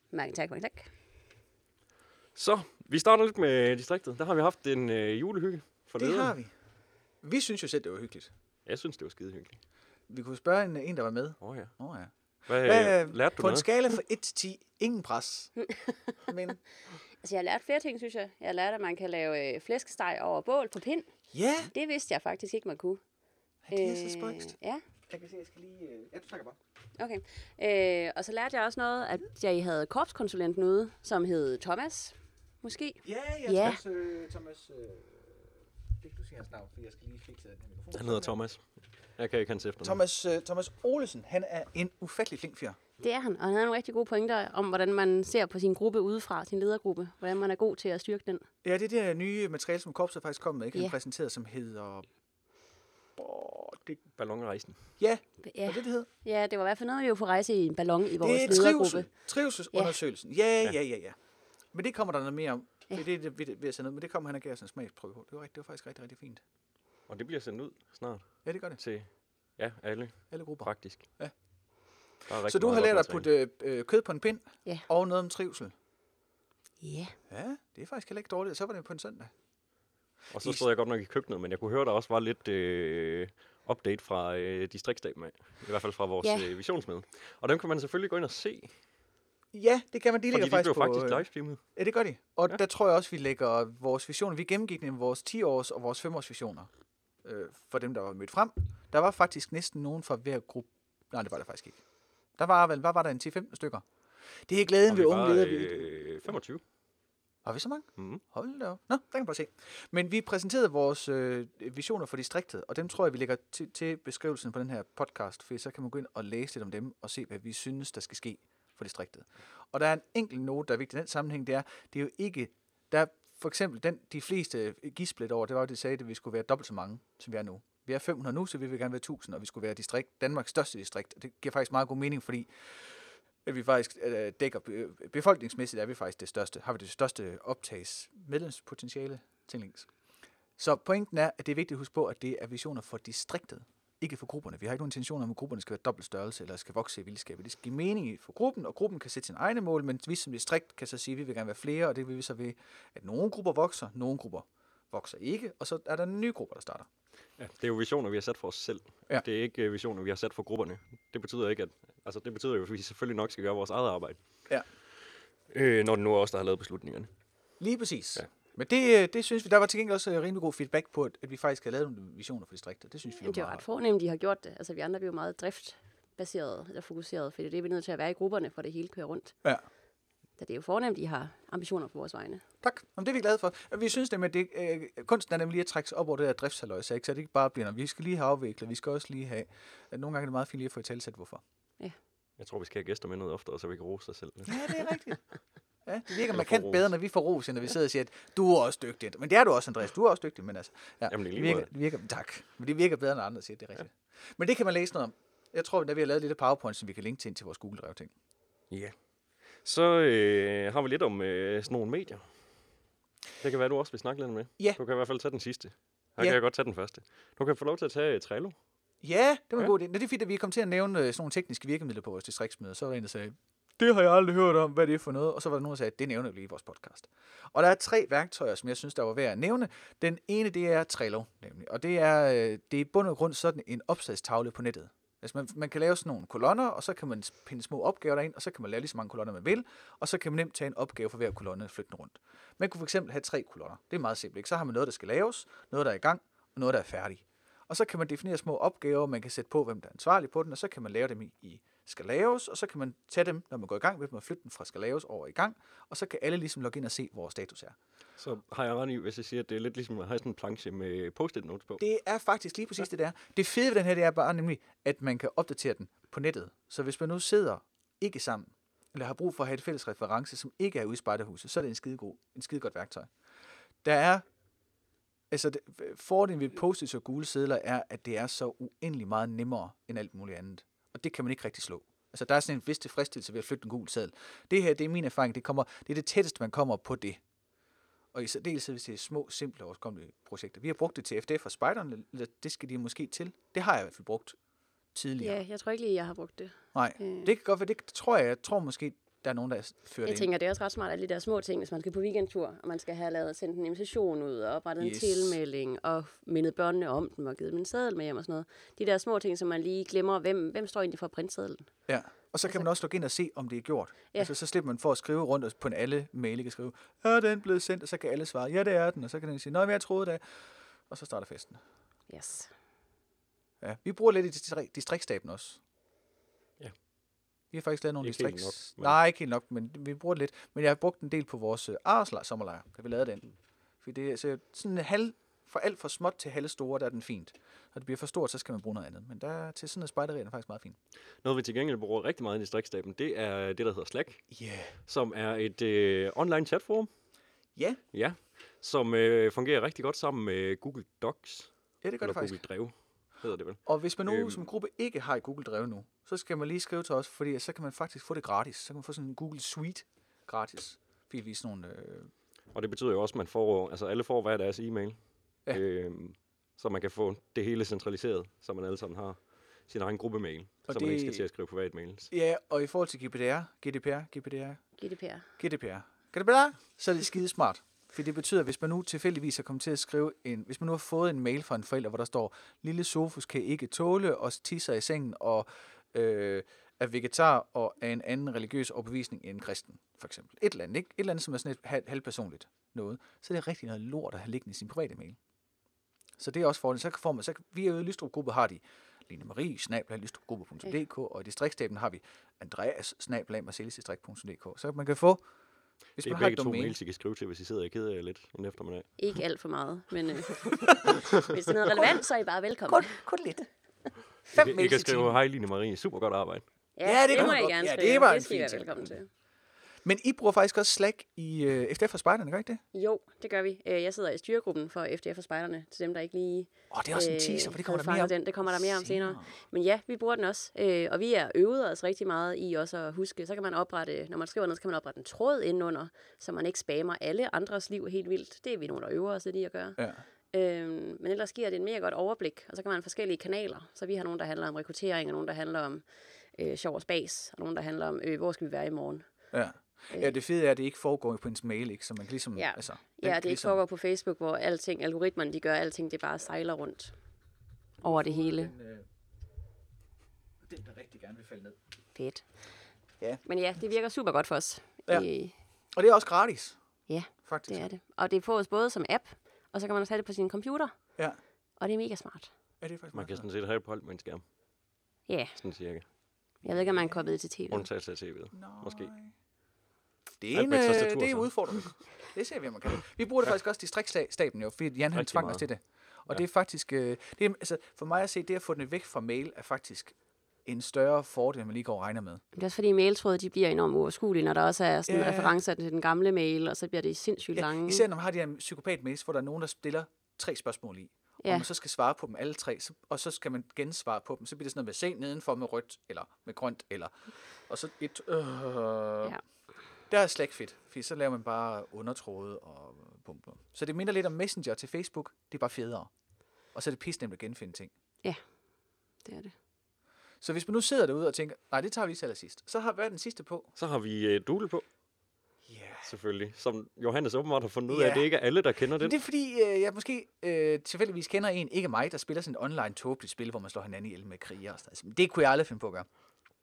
Mange tak, mange tak. Så, vi starter lidt med distriktet. Der har vi haft en øh, julehygge for Det lederen. har vi. Vi synes jo selv, det var hyggeligt. Jeg synes, det var skide hyggeligt. Vi kunne spørge en, en der var med. Åh oh, ja. Åh oh, ja. Hvad, Hvad, øh, lærte du på en noget? skala fra 1 til 10, ingen pres. Men Altså, jeg har lært flere ting, synes jeg. Jeg har lært, at man kan lave øh, flæskesteg over bål på pind. ja, Det vidste jeg faktisk ikke, man kunne. det er så spøjst. Øh, ja, Jeg kan se, jeg skal lige... øh, Ja, du snakker bare. okay. Øh, og så lærte jeg også noget, at jeg havde korpskonsulenten ude, som hed Thomas, måske. Ja, jeg Ja. Thomas, øh, Thomas øh, det kan du sige hans navn, for jeg skal lige fikse den her mikrofon. Han hedder Thomas. Jeg kan ikke hans efternavn. Thomas, øh, Thomas Olesen, han er en ufattelig flink fyr. Det er han, og han havde nogle rigtig gode pointer om, hvordan man ser på sin gruppe udefra, sin ledergruppe. Hvordan man er god til at styrke den. Ja, det der nye materiale, som korpset faktisk kom med, ikke? Han Ja. præsenterede, som hedder... Åh, det, Ballonrejsen. ja, Ja, og det, det hed? ja det var i hvert fald noget, vi var på rejse i en ballon i vores Det er ledergruppe. trivsel, trivselsundersøgelsen. Ja, ja, ja, ja. Men det kommer der noget mere om. Det er det, det, vi, vi har sendt ud, men det kommer han og gav os en smagsprøve på. Det var, rigtig, det var faktisk rigtig, rigtig fint. Og det bliver sendt ud snart Ja, det gør det. til ja, alle, Alle grupper. praktisk. Ja. Der er rigtig Så du meget har lært godt at putte øh, øh, kød på en pind Ja. og noget om trivsel. Ja, Ja, det er faktisk heller ikke dårligt. Så var det på en søndag. materiale. Og så stod jeg godt nok i køkkenet, men jeg kunne høre, der også var lidt... Øh, update fra øh, distriktsstaben af. I hvert fald fra vores Ja. øh, visionsmøde. Og dem kan man selvfølgelig gå ind og se, Ja, det kan man. De ligger Fordi de blev faktisk på... faktisk øh, livestreamet. Ja, det gør de. Og ja. der tror jeg også, vi lægger vores visioner. Vi gennemgik nemlig vores 10-års og vores 5-års visioner. Øh, for dem, der var mødt frem. Der var faktisk næsten nogen fra hver gruppe. Nej, det var der faktisk ikke. Der var vel, hvad var der, en 10-15 stykker? Det er glæden Og ved vi unge var ledere. vi- øh, 25. Var vi så mange? Mhm. Hold da op. Nå, der kan man bare se. Men vi præsenterede vores øh, visioner for distriktet, og dem tror jeg, vi lægger til, til beskrivelsen på den her podcast, for så kan man gå ind og læse lidt om dem og se, hvad vi synes, der skal ske for distriktet. Og der er en enkelt note, der er vigtig i den sammenhæng, det er, det er jo ikke, der er for eksempel den, de fleste gidsblæt over, det var jo, de sagde, at vi skulle være dobbelt så mange, som vi er nu. Vi er 500 nu, så vi vil gerne være 1000, og vi skulle være distrikt, Danmarks største distrikt. Og det giver faktisk meget god mening, fordi at vi faktisk øh, dækker, øh, befolkningsmæssigt er vi faktisk det største, har vi det største optags medlemspotentiale til links. Så pointen er, at det er vigtigt at huske på, at det er visioner for distriktet, ikke for grupperne. Vi har ikke nogen intention om, at grupperne skal være dobbelt størrelse eller skal vokse i vildskab. Det skal give mening i- for gruppen, og gruppen kan sætte sine egne mål, men vi som distrikt kan så sige, at vi vil gerne være flere, og det vil vi så ved, at nogle grupper vokser, nogle grupper vokser ikke, og så er der nye grupper, der starter. Ja, det er jo visioner, vi har sat for os selv. Ja. Det er ikke øh, visioner, vi har sat for grupperne. Det betyder ikke, at altså, det betyder jo, at vi selvfølgelig nok skal gøre vores eget arbejde. Ja. Øh, når det nu er os, der har lavet beslutningerne. Lige præcis. Ja. Ja. Men det, øh, det synes vi, der var til gengæld også øh, rimelig god feedback på, at, at vi faktisk har lavet nogle visioner for distriktet. Det synes vi Jamen, det er meget jo ret fornemt, de har gjort det. Altså, vi andre vi er jo meget drift baseret eller fokuseret, fordi det er vi nødt til at være i grupperne, for det hele kører rundt. Ja. Da det er jo fornemt, I har ambitioner på vores vegne. Tak. Jamen, det er vi glade for. Og Vi synes nemlig, at det, øh, kunsten er nemlig lige at trække sig op over det der driftshalløj, så, ikke? så det ikke bare bliver, når vi skal lige have afviklet, vi skal også lige have. at Nogle gange er det meget fint lige at få i talsæt, hvorfor. Jeg tror, vi skal have gæster med noget oftere, så vi kan rose os selv. lidt. Ja, det er rigtigt. Ja, det virker får markant ros. bedre, når vi får ros, end når vi sidder og siger, at du er også dygtig. Men det er du også, Andreas. Du er også dygtig, men altså... Ja, Jamen, i lige virker, måde. det virker, tak. Men det virker bedre, når andre siger, at det er rigtigt. Ja. Men det kan man læse noget om. Jeg tror, at vi har lavet lidt af PowerPoint, som vi kan linke til ind til vores google drev ting Ja. Så øh, har vi lidt om øh, sådan nogle medier. Det kan være, du også vil snakke lidt med. Ja. Du kan i hvert fald tage den sidste. Her Ja. kan jeg godt tage den første. Du kan få lov til at tage øh, Trello. Ja, det var en Ja. god idé. Nå, det er fint, at vi kom til at nævne øh, sådan nogle tekniske virkemidler på vores distriktsmøde. Så var der en, der sagde, det har jeg aldrig hørt om, hvad det er for noget. Og så var der nogen, der sagde, det nævner vi lige i vores podcast. Og der er tre værktøjer, som jeg synes, der var værd at nævne. Den ene, det er Trello, nemlig. Og det er, øh, det er i bund og grund sådan en opslagstavle på nettet. Altså man, man kan lave sådan nogle kolonner, og så kan man pinde små opgaver derind, og så kan man lave lige så mange kolonner, man vil, og så kan man nemt tage en opgave for hver kolonne og flytte den rundt. Man kunne for eksempel have tre kolonner. Det er meget simpelt. Ikke? Så har man noget, der skal laves, noget, der er i gang, og noget, der er færdigt. Og så kan man definere små opgaver, man kan sætte på, hvem der er ansvarlig på den, og så kan man lave dem i, i skal laves, og så kan man tage dem, når man går i gang med dem, og flytte dem fra skal laves over i gang, og så kan alle ligesom logge ind og se, hvor status er. Så har jeg ret i, hvis jeg siger, at det er lidt ligesom at have sådan en planche med post-it notes på. Det er faktisk lige præcis det der. Det fede ved den her, det er bare nemlig, at man kan opdatere den på nettet. Så hvis man nu sidder ikke sammen, eller har brug for at have et fælles reference, som ikke er ude i spejderhuset, så er det en skide, god, en skide godt værktøj. Der er, altså det, fordelen ved post og gule sedler er, at det er så uendelig meget nemmere end alt muligt andet. Og det kan man ikke rigtig slå. Altså der er sådan en vis tilfredsstillelse ved at flytte en gul seddel. Det her, det er min erfaring, det, kommer, det er det tætteste, man kommer på det. Og i særdeleshed, hvis det er små, simple og overkommelige projekter. Vi har brugt det til FDF og spejderne, eller det skal de måske til. Det har jeg i hvert fald brugt tidligere. Ja, jeg tror ikke lige, jeg har brugt det. Nej, Øh. det kan godt være, det tror jeg. Jeg tror måske, der er nogen, der fører Jeg det ind. tænker, det er også ret smart, at de der små ting, hvis man skal på weekendtur, og man skal have lavet sendt en invitation ud, og oprettet Yes. yes. en tilmelding, og mindet børnene om dem, og givet dem en seddel med hjem og sådan noget. De der små ting, som man lige glemmer, hvem, hvem står egentlig for printsedlen? Ja. Og så kan man også logge ind og se, om det er gjort. Ja. Ja. Altså, så slipper man for at skrive rundt og på en alle mail, ikke? kan skrive, er den blevet sendt? Og så kan alle svare, ja, det er den. Og så kan den sige, nej, jeg troede det. Og så starter festen. Yes. Ja. Vi bruger lidt i distri- distriktsstaben også. Ja. Vi har faktisk lavet nogle Ikke helt distrikts... nok, men- Nej, ikke helt nok, men vi bruger det lidt. Men jeg har brugt en del på vores øh, Aarhuslejr sommerlejr, da vi lavede den. Fordi det er så sådan en halv, fra alt for småt til halv store, der er den fint. Når det bliver for stort, så skal man bruge noget andet. Men der til sådan noget spejderi er den faktisk meget fint. Noget, vi til gengæld bruger rigtig meget i distriktsstaben, det er det, der hedder Slack, Ja. Yeah. som er et øh, online chatforum, Ja, ja, som øh, fungerer rigtig godt sammen med Google Docs. ja, det gør eller det faktisk. Google Drive, hedder det vel. Og hvis man nu øhm. Øhm. som gruppe ikke har et Google Drive nu, så skal man lige skrive til os, fordi så kan man faktisk få det gratis. Så kan man få sådan en Google Suite gratis. Fordi vi er sådan nogle... Øh, Og det betyder jo også, at man får, altså alle får hver deres e-mail. Ja. Ja. Øhm, så man kan få det hele centraliseret, så man alle sammen har sin egen gruppemail, Og så man ikke skal det- til at skrive privatmails. ja, og i forhold til GDPR, GDPR, GDPR, GDPR. GDPR. GDPR, så er det skide smart. For det betyder, at hvis man nu tilfældigvis er kommet til at skrive en... Hvis man nu har fået en mail fra en forælder, hvor der står, lille Sofus kan ikke tåle og tisser i sengen og øh, er vegetar og er en anden religiøs overbevisning end kristen, for eksempel. Et eller andet, ikke? Et eller andet, som er sådan et hal- halvpersonligt noget. Så er det rigtig noget lort at have liggende i sin private mail. Så det er også fordelen. Så får man, så kan- vi er jo i Lystrup-gruppe har de Line Marie, snabel, lystrupgruppe.dk, og i distriktsstaben har vi Andreas, snabel, marcelisdistrikt.dk. Så man kan få, hvis Det er man har begge et to domæne. mails, I kan skrive til, hvis I sidder og keder jer lidt en eftermiddag. Ikke alt for meget, men øh, hvis det er noget relevant, så er I bare velkommen. Kun, kun lidt. Fem I, I mails i kan timen. skrive, hej Line Marie, super godt arbejde. Ja, det kan må man I godt. gerne Ja, det skrive. var en det skal I fin være ting. velkommen til. Men I bruger faktisk også Slack i øh, FDF og Spejderne, gør I ikke det? Jo, det gør vi. Øh, Jeg sidder i styregruppen for FDF og spejderne, til dem, der ikke lige... Åh, det er også en Øh, teaser, for det kommer havde der mere fanget om Den. Det kommer der mere om senere. senere. Men ja, vi bruger den også. Øh, og vi er øvet os rigtig meget i også at huske, så kan man oprette, når man skriver noget, så kan man oprette en tråd indenunder, så man ikke spammer alle andres liv helt vildt. Det er vi nogen, der øver os lidt i at gøre. Ja. Øhm, men ellers giver det en mega godt overblik, og så kan man have forskellige kanaler. Så vi har nogen, der handler om rekruttering, og nogen, der handler om øh, sjov og spas, og nogen, der handler om, øh, hvor skal vi være i morgen. Ja. ja, det fede er, at det ikke foregår på ens mail, ikke? Så man kan ligesom... Øh. Ja, altså, den Ja, det kan er ikke foregår på Facebook, hvor alting, algoritmerne, de gør alting, det bare sejler rundt over det hele. Den, øh, den, der rigtig gerne vil falde ned. Fedt. Ja. Men ja, det virker super godt for os. Ja. Øh, Og det er også gratis, ja, faktisk. det er det. Og det fås både som app, og så kan man også have det på sin computer, Ja. og det er mega smart. ja, det er faktisk Man meget kan smart. sådan set have det på alt med en skærm, Ja, sådan cirka. Jeg ved ikke, om man er kommet til tv. Undtagelse af tv'et. Måske. Det er, Alt en, med et øh, tastatur, det er så. udfordringen. Det ser vi, om man kan. Vi bruger det faktisk også distriktsstaben jo, fordi Jan han Rigtig tvang os meget. til det. Og det er faktisk, øh, det er, altså, for mig at se, det at få den væk fra mail, er faktisk en større fordel, end man lige går og regner med. Det er også fordi mailtråde, de bliver enormt uoverskuelige, når der også er sådan Ja. ja. referencer til den gamle mail, og så bliver det sindssygt Ja, lange. især når man har de her psykopat-mails, hvor der er nogen, der stiller tre spørgsmål i. Ja. Ja. Og man så skal svare på dem alle tre, så, og så skal man gensvare på dem. Så bliver det sådan noget med se nedenfor med rødt, eller med grønt, eller... Og så et... Øh, ja. Ja. Der er Slack fedt, for så laver man bare undertråde og pumper. Så det minder lidt om Messenger til Facebook, det er bare federe. Og så er det pisse nemt at genfinde ting. Det er det. Så hvis man nu sidder derude og tænker, nej, det tager vi lige til allersidst, så har hvad er den sidste på? Så har vi øh, Dule på, Yeah. selvfølgelig. Som Johannes åbenbart har fundet ud af, Ja. at det ikke er alle, der kender Men den. det er fordi, øh, jeg måske øh, tilfældigvis kender en, ikke mig, der spiller sådan et online tåbeligt spil, hvor man slår hinanden ihjel med kriger. Og sådan. noget. Altså, det kunne jeg aldrig finde på at gøre.